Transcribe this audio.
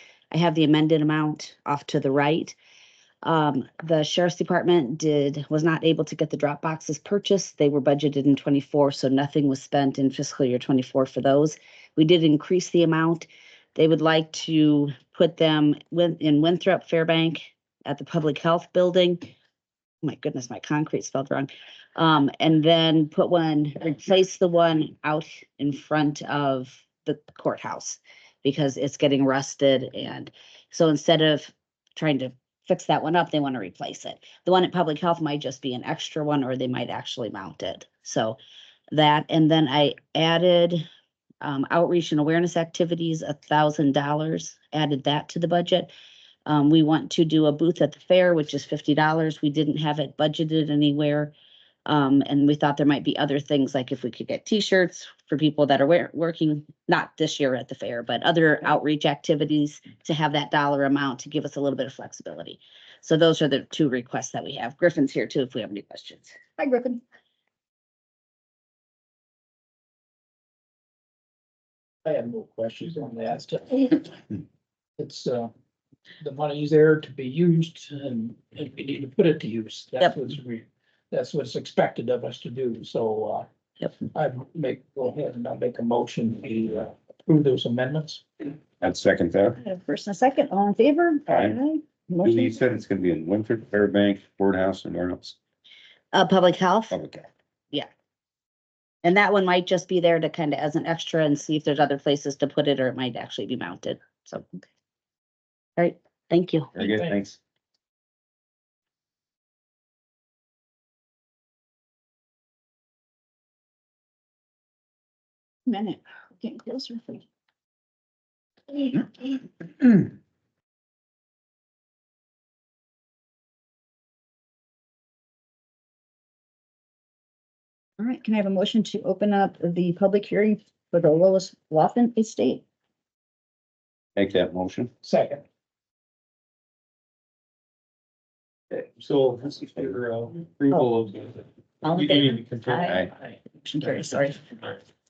I have the amended amount off to the right. Um, the sheriff's department did, was not able to get the drop boxes purchased. They were budgeted in twenty-four, so nothing was spent in fiscal year twenty-four for those. We did increase the amount. They would like to put them with, in Winthrop Fairbank at the Public Health Building. My goodness, my concrete spelled wrong. Um, and then put one, replace the one out in front of the courthouse because it's getting rusted and so instead of trying to fix that one up, they want to replace it. The one at Public Health might just be an extra one or they might actually mount it. So that, and then I added um, outreach and awareness activities, a thousand dollars, added that to the budget. Um, we want to do a booth at the fair, which is fifty dollars. We didn't have it budgeted anywhere. Um, and we thought there might be other things, like if we could get T-shirts for people that are wear, working, not this year at the fair, but other outreach activities to have that dollar amount to give us a little bit of flexibility. So those are the two requests that we have. Griffin's here too, if we have any questions. Hi, Griffin. I have no questions on that. It's, uh, the money's there to be used and, and we need to put it to use. That's Yep. what's we, that's what's expected of us to do, so, uh. Yep. I make, go ahead and I'll make a motion to uh, approve those amendments. I'd second that. I have First and a second, all in favor? Aye. Motion- You said it's gonna be in Winthrop, Fairbank, Boardhouse and where else? Uh, public health, Okay. and that one might just be there to kind of as an extra and see if there's other places to put it, or it might actually be mounted, so. All right, thank you. Very good, thanks. Minute, We're getting closer. All right, can I have a motion to open up the public hearing for the Lois Waffen Estate? Make that motion. Second, So this is your uh, approval of. All in You need to confirm. Aye. Motion carries, sorry.